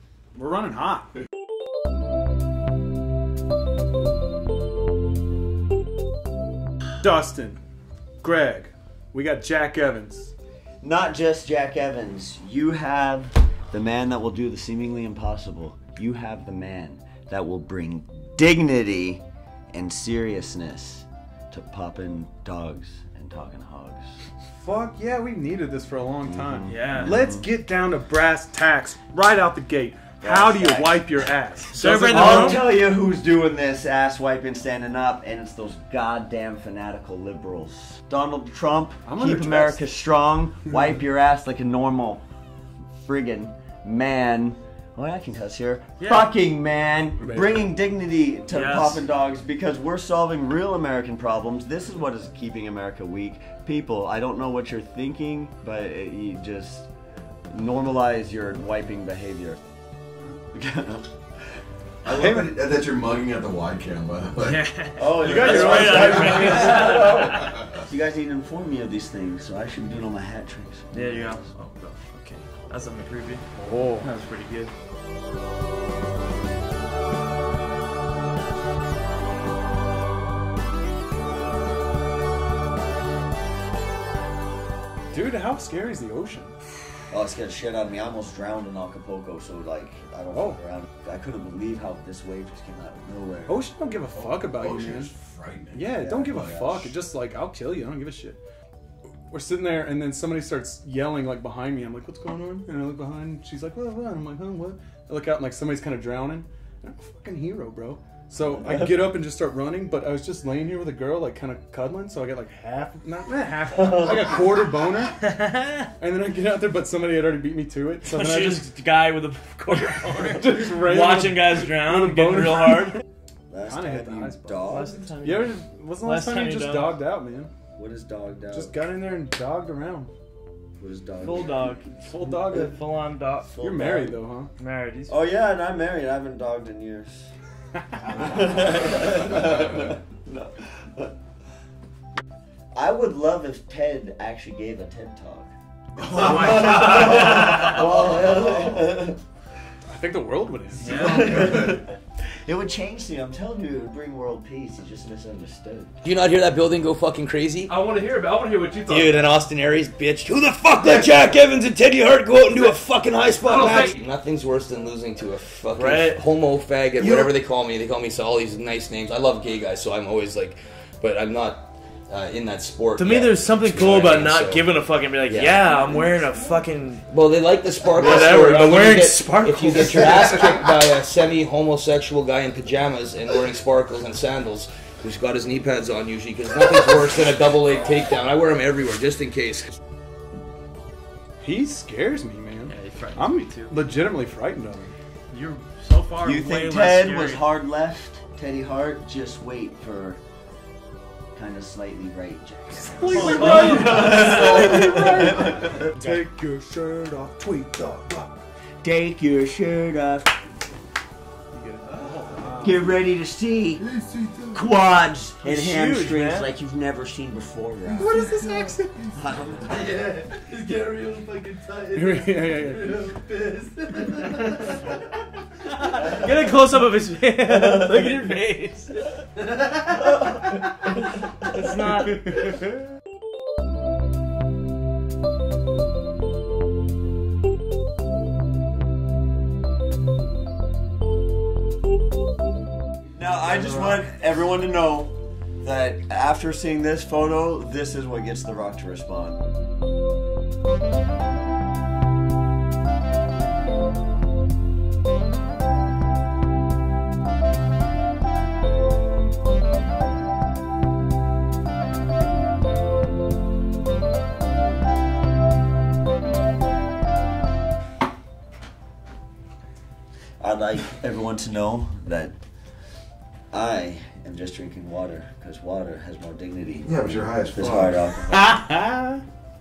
We're running hot. Dustin, Greg, we got Jack Evans. Not just Jack Evans. You have the man that will do the seemingly impossible. You have the man that will bring dignity and seriousness to popping dogs and talking hogs. Fuck yeah, we needed this for a long mm-hmm. time. Yeah. Let's get down to brass tacks right out the gate. How do you tacks. wipe your ass? So in the I'll room? tell you who's doing this ass wiping standing up, and it's those goddamn fanatical liberals. Donald Trump, I'm keep underdressed. America strong, hmm. wipe your ass like a normal friggin' man. Oh, yeah, I can cuss here. Yeah. Fucking man, Right. bringing dignity to Yes. poppin' dogs because we're solving real American problems. This is what is keeping America weak. People, I don't know what you're thinking, but it, you just normalize your wiping behavior. I love that, that you're mugging at the wide cam, by the way. Yeah. Oh, You got That's your right own on You guys need to inform me of these things, so I should be doing all my hat tricks. There you go. Oh, okay. That's on the preview. Oh. That was pretty good. Dude, how scary is the ocean? Oh, it scared shit out of me. I almost drowned in Acapulco, so like I don't Oh. fuck around. I couldn't believe how this wave just came out of nowhere. Ocean don't give a fuck about you, Ocean man. is frightening. Yeah, don't give a oh, yeah. fuck. It just like I'll kill you. I don't give a shit. We're sitting there, and then somebody starts yelling like behind me. I'm like, "What's going on?" And I look behind. She's like, "What?" what?" I'm like, "Huh? What?" I look out, and like somebody's kind of drowning. And I'm a fucking hero, bro. So I get up and just start running, but I was just laying here with a girl, like kind of cuddling. So I get like half, not, not half, like a quarter boner. And then I get out there, but somebody had already beat me to it. So then I She's just, just guy with a quarter boner. just ran Watching guys with a drown, getting real hard. Last Kinda hit time the you ice bar. dogged. time You ever, what's the last, Last time, time you you just dogged? dogged out, man? What is dogged out? Just got in there and dogged around. What is dogged? Full dog. Full dog. Full on dog. Full You're dog. married though, huh? Married. He's Oh yeah, and I'm married. I haven't dogged in years. no. I would love if Ted actually gave a TED talk. Oh my Well, I think the world would end. It would change things. I'm telling you, it would bring world peace. It's just misunderstood. Do you not hear that building go fucking crazy? I want to hear about. I want to hear what you thought. Dude, and Austin Aries bitch. Who the fuck let Jack Evans and Teddy Hart go out and do a fucking high spot Oh, match? thank- Nothing's worse than losing to a fucking Right. homo faggot, You- whatever they call me. They call me so all these nice names. I love gay guys, so I'm always like, but I'm not uh, in that sport. To me, yet. there's something cool know what I about mean? not So- giving a fuck and be like, Yeah. yeah, I'm wearing a fucking. Well, they like the sparkle Whatever, I'm but wearing get- sparkles. If you get your ass kicked by a semi-homosexual guy in pajamas and wearing sparkles and sandals, who's got his knee pads on usually, because nothing's worse than a double leg takedown. I wear them everywhere just in case. He scares me, man. Yeah, he frightens I'm me too. legitimately frightened of him. You're so far. You way think less Ted scary. was hard left? Teddy Hart? Just wait for kind of slightly right, Jack. Oh, Take your shirt off, tweet the rock. Take your shirt off. Get ready to see quads and He's hamstrings man. like you've never seen before. Ralph. What is this accent? I don't know. yeah, yeah, yeah. Get a close up of his face. Look at your face. it's not. Now, I just want everyone to know that after seeing this photo, this is what gets The Rock to respond. I'd like everyone to know that I am just drinking water because water has more dignity. Yeah, but you're high as This fuck. hard alcohol.